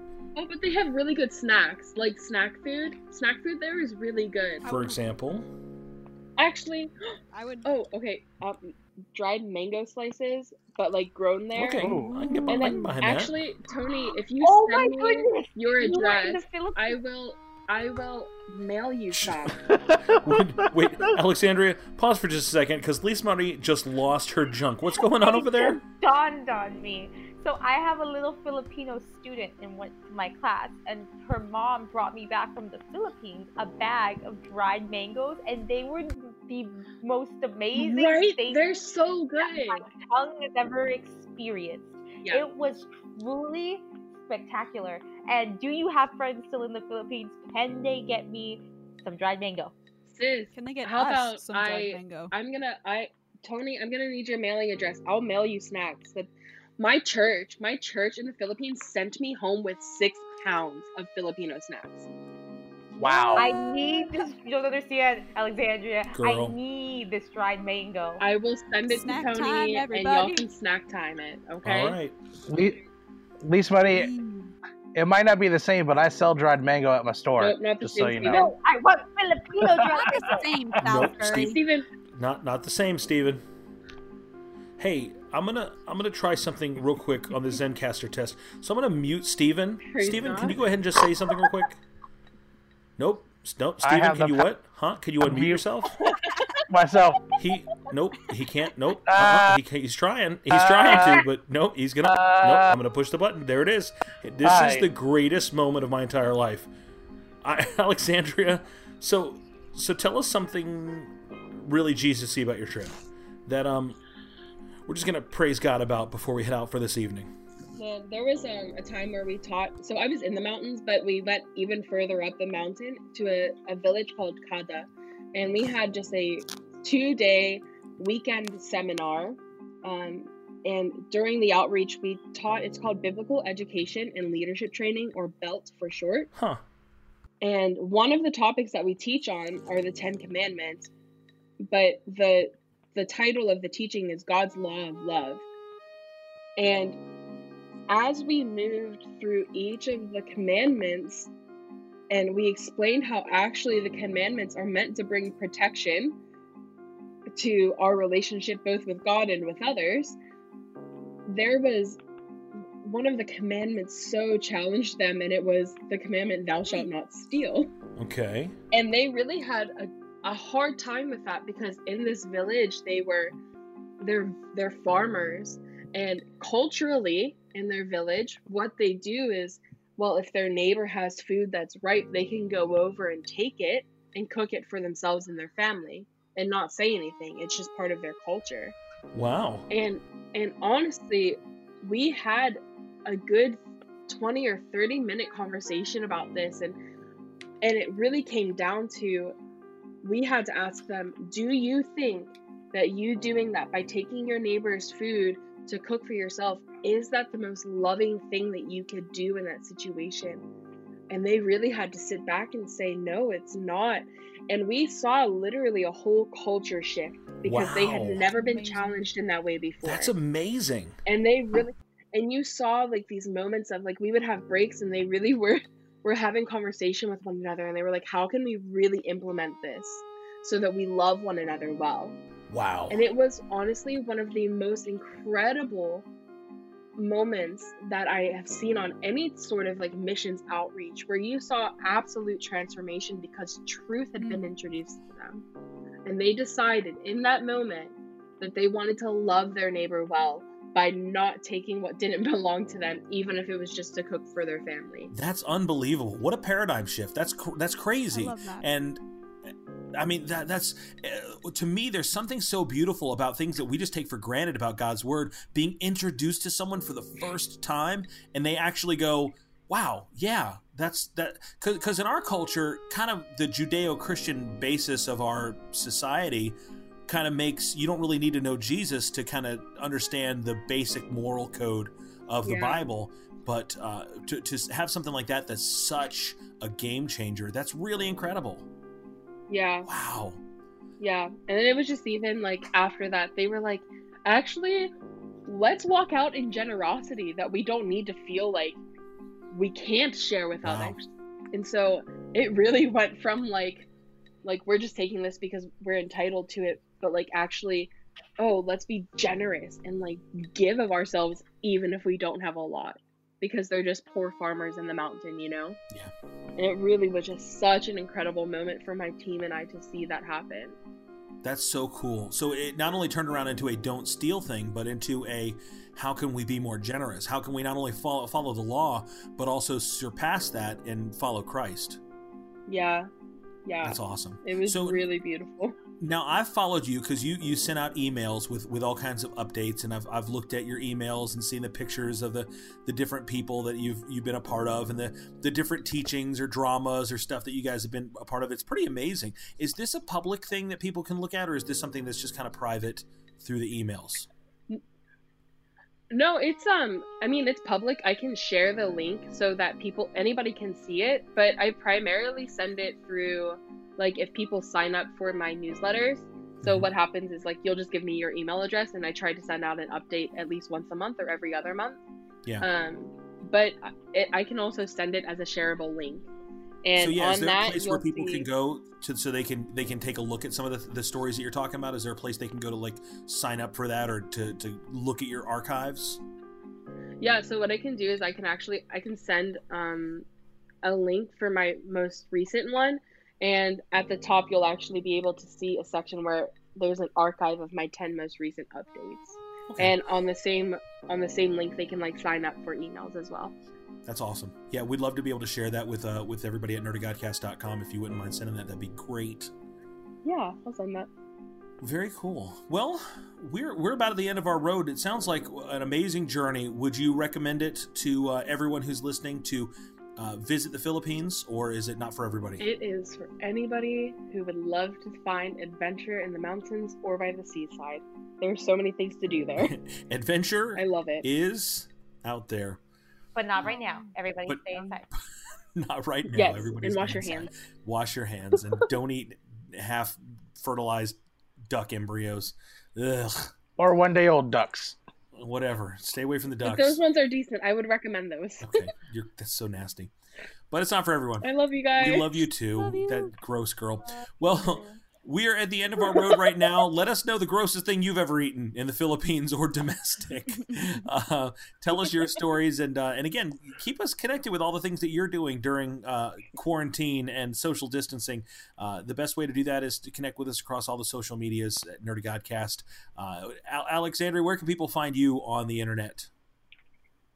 Oh, but they have really good snacks, like snack food. Snack food there is really good. For example, Actually, I would. oh, okay. Um, dried mango slices, but like grown there. okay, Ooh. I can get And then behind actually, Tony, if you Oh my send me goodness! your You were in the address, Philippines. I will, I will mail you some. wait, wait, Alexandria, pause for just a second because Lisa Marie just lost her junk. What's going on over there? Just dawned on me. So I have a little Filipino student in went to my class, and her mom brought me back from the Philippines a bag of dried mangoes, and they were the most amazing right? things They're so that good. my tongue has ever experienced. Yeah. It was truly spectacular. And do you have friends still in the Philippines? Can they get me some dried mango? Sis, Can they get How us about some dried I- mango? I'm gonna I Tony, I'm gonna need your mailing address. I'll mail you snacks. But my church, my church in the Philippines sent me home with six pounds of Filipino snacks. Wow. I need this. You don't understand, Alexandria. Girl. I need this dried mango. I will send it Snack to time, Tony and y'all can snack time it, okay? All right. Le- least money. Mm. It might not be the same, but I sell dried mango at my store. Nope, not the just so you know. no, I want Filipino Not dried the same, Nope, Steve- Steven, Not not the same, Steven. Hey, I'm gonna I'm gonna try something real quick on the Zencastr test. So I'm gonna mute Steven. Are you Steven, can you go ahead and just say something real quick? Nope. Nope. Steven, can you pa- what? Huh? Can you unmute yourself? Myself. He nope. He can't. Nope. Uh, Uh-uh. He can't, he's trying. He's uh, trying to, but nope. He's gonna. nope. uh, I'm gonna push the button. There it is. This is the greatest moment of my entire life. I, Alexandria. So so tell us something really Jesus-y about your trip that um we're just gonna praise God about before we head out for this evening. Well, there was um, a time where we taught. So I was in the mountains, but we went even further up the mountain to a, a village called Kada, and we had just a two-day weekend seminar. Um, and during the outreach, we taught. It's called Biblical Education and Leadership Training, or BELT for short. Huh. And one of the topics that we teach on are the Ten Commandments, but the the title of the teaching is God's Law of Love. And as we moved through each of the commandments, and we explained how actually the commandments are meant to bring protection to our relationship both with God and with others, there was one of the commandments so challenged them, and it was the commandment, Thou shalt not steal Okay. and they really had a, a hard time with that because in this village they were they're they're farmers and culturally in their village what they do is well if their neighbor has food that's ripe they can go over and take it and cook it for themselves and their family and not say anything it's just part of their culture Wow. and and honestly we had a good 20 or 30 minute conversation about this and and it really came down to we had to ask them do you think that you doing that by taking your neighbor's food to cook for yourself, is that the most loving thing that you could do in that situation? And they really had to sit back and say, no, it's not. And we saw literally a whole culture shift because they had never been Amazing. challenged in that way before. That's amazing. and they really and you saw like these moments of like we would have breaks and they really were were having conversation with one another and they were like how can we really implement this so that we love one another well Wow. and it was honestly one of the most incredible moments that I have seen on any sort of like missions outreach where you saw absolute transformation because truth had been mm-hmm. introduced to them. And they decided in that moment that they wanted to love their neighbor well by not taking what didn't belong to them, even if it was just to cook for their family. That's unbelievable. What a paradigm shift. That's cr- that's crazy. I love that. And I mean that that's uh, to me there's something so beautiful about things that we just take for granted about God's word being introduced to someone for the first time and they actually go, "Wow, yeah, that's that cuz in our culture kind of the Judeo-Christian basis of our society kind of makes you don't really need to know Jesus to kind of understand the basic moral code of the Yeah. Bible. But uh, to, to have something like that that's such a game changer, that's really incredible. Yeah. Wow. Yeah. And then it was just even like after that, they were like, actually, let's walk out in generosity that we don't need to feel like we can't share with Wow. others. And so it really went from like, like we're just taking this because we're entitled to it, but like actually, oh, let's be generous and like give of ourselves even if we don't have a lot because they're just poor farmers in the mountain, you know? Yeah. And it really was just such an incredible moment for my team and I to see that happen. That's so cool. So it not only turned around into a don't steal thing, but into a how can we be more generous? How can we not only follow follow the law, but also surpass that and follow Christ? Yeah. Yeah. That's awesome. It was So- really beautiful. Now I've followed you because you you sent out emails with with all kinds of updates, and I've I've looked at your emails and seen the pictures of the the different people that you've you've been a part of, and the the different teachings or dramas or stuff that you guys have been a part of. It's pretty amazing. Is this a public thing that people can look at, or is this something that's just kind of private through the emails? No, it's um I mean it's public. I can share the link so that people anybody can see it, but I primarily send it through like if people sign up for my newsletters. So Mhm. what happens is like you'll just give me your email address and I try to send out an update at least once a month or every other month. Yeah. Um but it, I can also send it as a shareable link. And so yeah, on is there that a place where people see- can go to so they can they can take a look at some of the, the stories that you're talking about? Is there a place they can go to like sign up for that or to to look at your archives? Yeah, so what I can do is I can actually I can send um a link for my most recent one and at the top you'll actually be able to see a section where there's an archive of my 10 most recent updates. Okay. And on the same on the same link they can like sign up for emails as well. That's awesome. Yeah, we'd love to be able to share that with uh, with everybody at nerdygodcast.com. If you wouldn't mind sending that, that'd be great. Yeah, I'll send that. Very cool. Well, we're we're about at the end of our road. It sounds like an amazing journey. Would you recommend it to uh, everyone who's listening to uh, visit the Philippines, or is it not for everybody? It is for anybody who would love to find adventure in the mountains or by the seaside. There's so many things to do there. Adventure I love it. is out there. But not right now. Everybody But- stay inside. Not right now. Yes, Everybody's and wash inside. your hands. Wash your hands and don't eat half fertilized duck embryos. Ugh. Or one day old ducks. Whatever. Stay away from the But ducks. those ones are decent. I would recommend those. okay, you're that's so nasty. But it's not for everyone. I love you guys. We love you too. Love you. That gross girl. Well, we are at the end of our road right now. Let us know the grossest thing you've ever eaten in the Philippines or domestic. Uh, tell us your stories, and uh, and again, keep us connected with all the things that you're doing during uh, quarantine and social distancing. Uh, the best way to do that is to connect with us across all the social medias at Nerdy Godcast. Uh, Al- Alexandria, where can people find you on the internet?